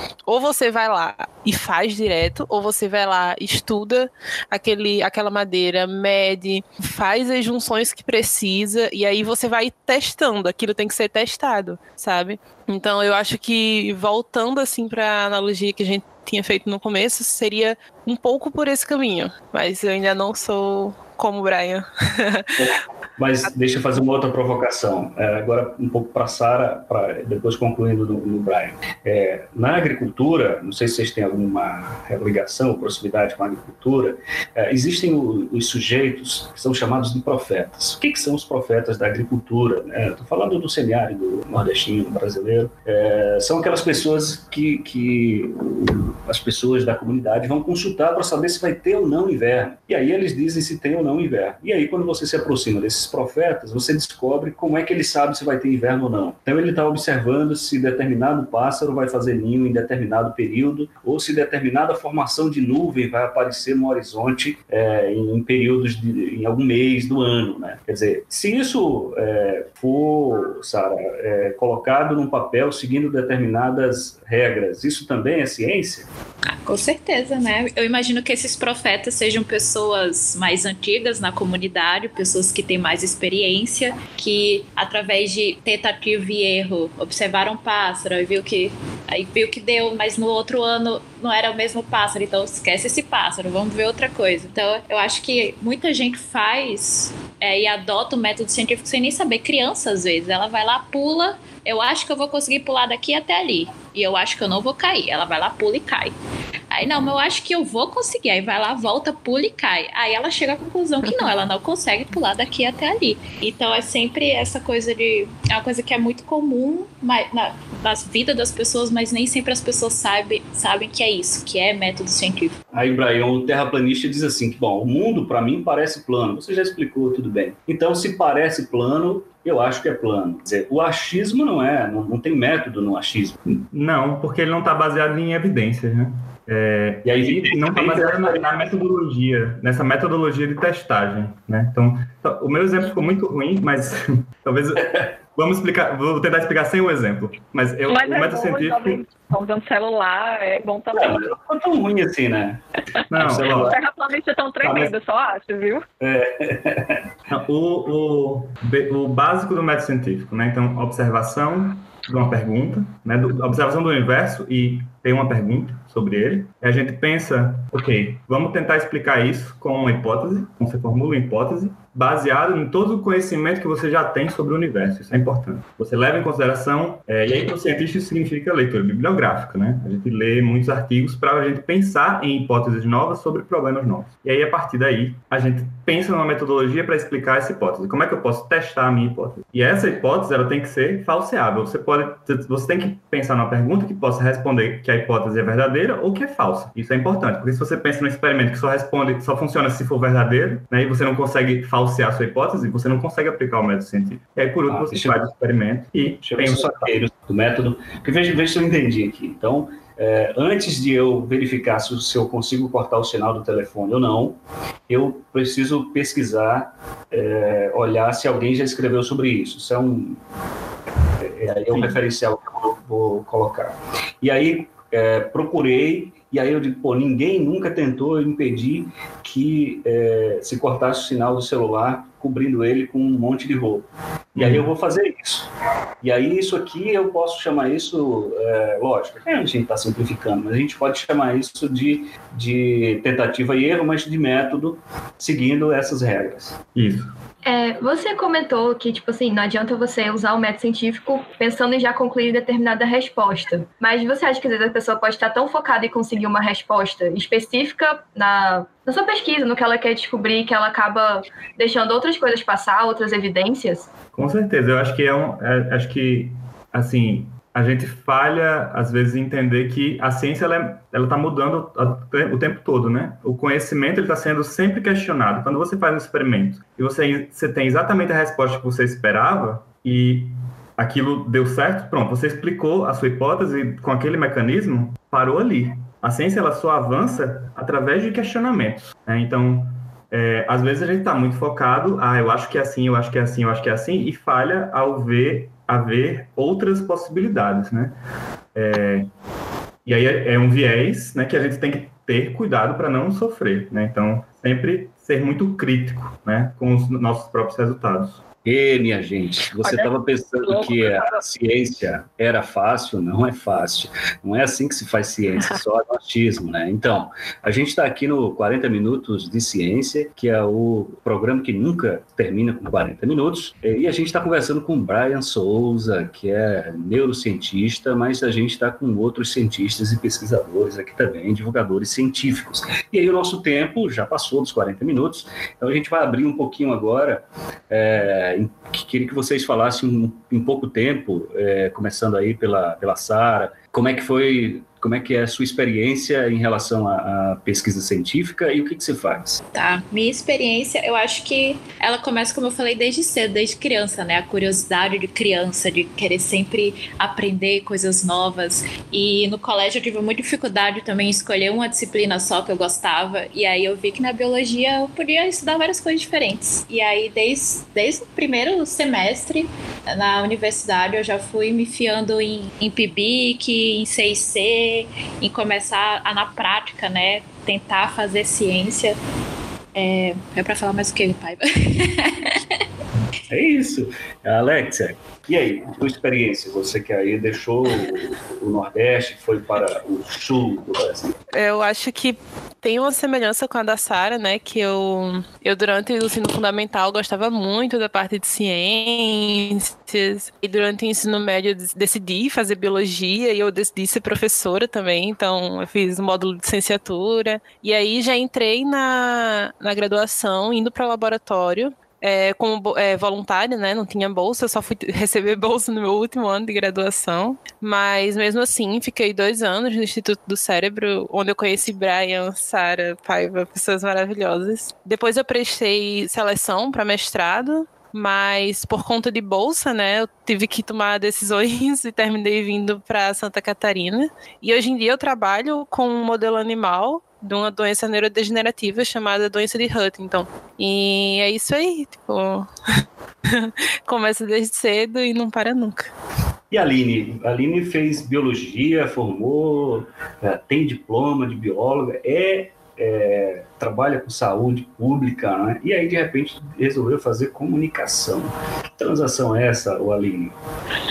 ou você vai lá e faz direto, ou você vai lá, estuda aquele, aquela madeira, mede, faz as junções que precisa, e aí você vai testando, aquilo tem que ser testado, sabe? Então eu acho que voltando assim para a analogia que a gente tinha feito no começo, seria um pouco por esse caminho, mas eu ainda não sou como o Brian. Mas deixa eu fazer uma outra provocação. É, agora, um pouco para a Sara, depois concluindo no, Brian. É, na agricultura, não sei se vocês têm alguma ligação ou proximidade com a agricultura, é, existem o, os sujeitos que são chamados de profetas. O que, que são os profetas da agricultura? Estou é, falando do semiárido nordestino, brasileiro. É, são aquelas pessoas que, que as pessoas da comunidade vão consultar para saber se vai ter ou não inverno. E aí eles dizem se tem ou não inverno. E aí, quando você se aproxima desses profetas, você descobre como é que ele sabe se vai ter inverno ou não. Então ele está observando se determinado pássaro vai fazer ninho em determinado período, ou se determinada formação de nuvem vai aparecer no horizonte é, em períodos de, em algum mês do ano, né? Quer dizer, se isso é, for, Sara, é, colocado num papel seguindo determinadas regras, isso também é ciência? Com certeza, né? Eu imagino que esses profetas sejam pessoas mais antigas na comunidade, pessoas que têm mais mais experiência, que através de tentativa e erro observaram um pássaro e viu que aí viu que deu, mas no outro ano não era o mesmo pássaro, então esquece esse pássaro, vamos ver outra coisa. Então eu acho que muita gente faz é, e adota o método científico sem nem saber. Criança, às vezes, ela vai lá, pula, eu acho que eu vou conseguir pular daqui até ali. E eu acho que eu não vou cair. Ela vai lá, pula e cai. Aí, não, mas eu acho que eu vou conseguir. Aí vai lá, volta, pula e cai. Aí ela chega à conclusão que não, ela não consegue pular daqui até ali. Então é sempre essa coisa de. É uma coisa que é muito comum na, nas vidas das pessoas, mas nem sempre as pessoas sabem, sabem que é isso, que é método científico. Aí, Brian, o terraplanista diz assim: que, bom, o mundo para mim parece plano. Você já explicou tudo bem. Então, se parece plano, eu acho que é plano. Quer dizer, o achismo não é, não, não tem método no achismo. Não, porque ele não está baseado em evidências, né? É, e aí não está baseado na, na, metodologia, nessa metodologia de testagem, né? Então, o meu exemplo ficou muito ruim, mas talvez vamos explicar, vou tentar explicar sem o um exemplo. Mas, eu, Mas o é método bom, científico. Estão usando celular, é bom também. Não, não é tão ruim assim, né? Não, Celular. Terraplanistas estão tremendo, só acho, viu? Não, O, o, o básico do método científico, né? Então, observação de uma pergunta, né? Do, observação do universo e tem uma pergunta sobre ele. E a gente pensa, ok, vamos tentar explicar isso com uma hipótese, então você formula uma hipótese, baseado em todo o conhecimento que você já tem sobre o universo. Isso é importante. Você leva em consideração, é, e aí para o cientista isso significa leitura bibliográfica, né? A gente lê muitos artigos para a gente pensar em hipóteses novas sobre problemas novos. E aí, a partir daí, a gente pensa numa metodologia para explicar essa hipótese. Como é que eu posso testar a minha hipótese? E essa hipótese, ela tem que ser falseável. Você pode, você tem que pensar numa pergunta que possa responder que a hipótese é verdadeira ou que é falsa. Isso é importante, porque se você pensa num experimento que só responde, só funciona se for verdadeiro, né, e você não consegue falsear a sua hipótese, você não consegue aplicar o método científico. E aí, por último, Ah, você deixa eu- faz o experimento e tem o se eu saquei do método. Porque veja, veja se eu entendi aqui. Então, é, antes de eu verificar se, se eu consigo cortar o sinal do telefone ou não, eu preciso pesquisar, é, olhar se alguém já escreveu sobre isso. Isso é um, é, é um referencial que eu vou, vou colocar. E aí, é, procurei, e aí eu digo, pô, ninguém nunca tentou impedir que é, se cortasse o sinal do celular cobrindo ele com um monte de roupa. E aí eu vou fazer isso. E aí isso aqui eu posso chamar isso, é, lógico, a gente está simplificando, mas a gente pode chamar isso de, de tentativa e erro, mas de método, seguindo essas regras. Isso. É, você comentou que, tipo assim, não adianta você usar o método científico pensando em já concluir determinada resposta. Mas você acha que às vezes a pessoa pode estar tão focada em conseguir uma resposta específica na, na sua pesquisa, no que ela quer descobrir, que ela acaba deixando outras coisas passar, outras evidências? Com certeza, eu acho que é um, é- acho que assim a gente falha às vezes em entender que a ciência ela é- está mudando o tempo todo, né? O conhecimento está sendo sempre questionado. Quando você faz um experimento e você você tem exatamente a resposta que você esperava e aquilo deu certo, pronto, você explicou a sua hipótese com aquele mecanismo, parou ali. A ciência ela só avança através de questionamentos. né? Então é, às vezes a gente está muito focado, ah, eu acho que é assim, eu acho que é assim, eu acho que é assim, e falha ao ver haver outras possibilidades, né? É, e aí é, é um viés, né, que a gente tem que ter cuidado para não sofrer, né? Então sempre ser muito crítico, né, com os nossos próprios resultados. E, minha gente, você estava pensando que a ciência era fácil? Não é fácil. Não é assim que se faz ciência, só é machismo, né? Então, a gente está aqui no 40 Minutos de Ciência, que é o programa que nunca termina com 40 minutos, e a gente está conversando com o Brian Souza, que é neurocientista, mas a gente está com outros cientistas e pesquisadores aqui também, divulgadores científicos. E aí o nosso tempo já passou dos 40 minutos, então a gente vai abrir um pouquinho agora é, queria que vocês falassem em pouco tempo, é, começando aí pela, pela Sara, como é que foi, como é que é a sua experiência em relação à, à pesquisa científica e o que, que você faz? Tá. Minha experiência, eu acho que ela começa, como eu falei, desde cedo, desde criança, né? A curiosidade de criança, de querer sempre aprender coisas novas. E no colégio eu tive muita dificuldade também em escolher uma disciplina só que eu gostava. E aí eu vi que na biologia eu podia estudar várias coisas diferentes. E aí, desde, desde o primeiro semestre na universidade, eu já fui me fiando em, em PIBIC, em CIC, em começar a, na prática, né? Tentar fazer ciência. É, é para falar mais o que, pai? É isso. Alexia, e aí, sua experiência? Você que aí deixou o, Nordeste, foi para o Sul do Brasil. Eu acho que tem uma semelhança com a da Sara, né? Que eu, eu, durante o ensino fundamental, gostava muito da parte de ciências. E durante o ensino médio, decidi fazer biologia e eu decidi ser professora também. Então, eu fiz módulo de licenciatura. E aí já entrei na, na graduação, indo para o laboratório. É, como é, voluntária, né? Não tinha bolsa, eu só fui receber bolsa no meu último ano de graduação. Mas mesmo assim, fiquei dois anos no Instituto do Cérebro, onde eu conheci Brian, Sara, Paiva, pessoas maravilhosas. Depois eu prestei seleção para mestrado, mas por conta de bolsa, né, eu tive que tomar decisões e terminei vindo para Santa Catarina. E hoje em dia eu trabalho com um modelo animal de uma doença neurodegenerativa chamada doença de Huntington. E é isso aí, tipo, começa desde cedo e não para nunca. E a Aline? A Aline fez biologia, formou, é, tem diploma de bióloga, é, é, trabalha com saúde pública, né? e aí de repente resolveu fazer comunicação. Que transação é essa, Aline?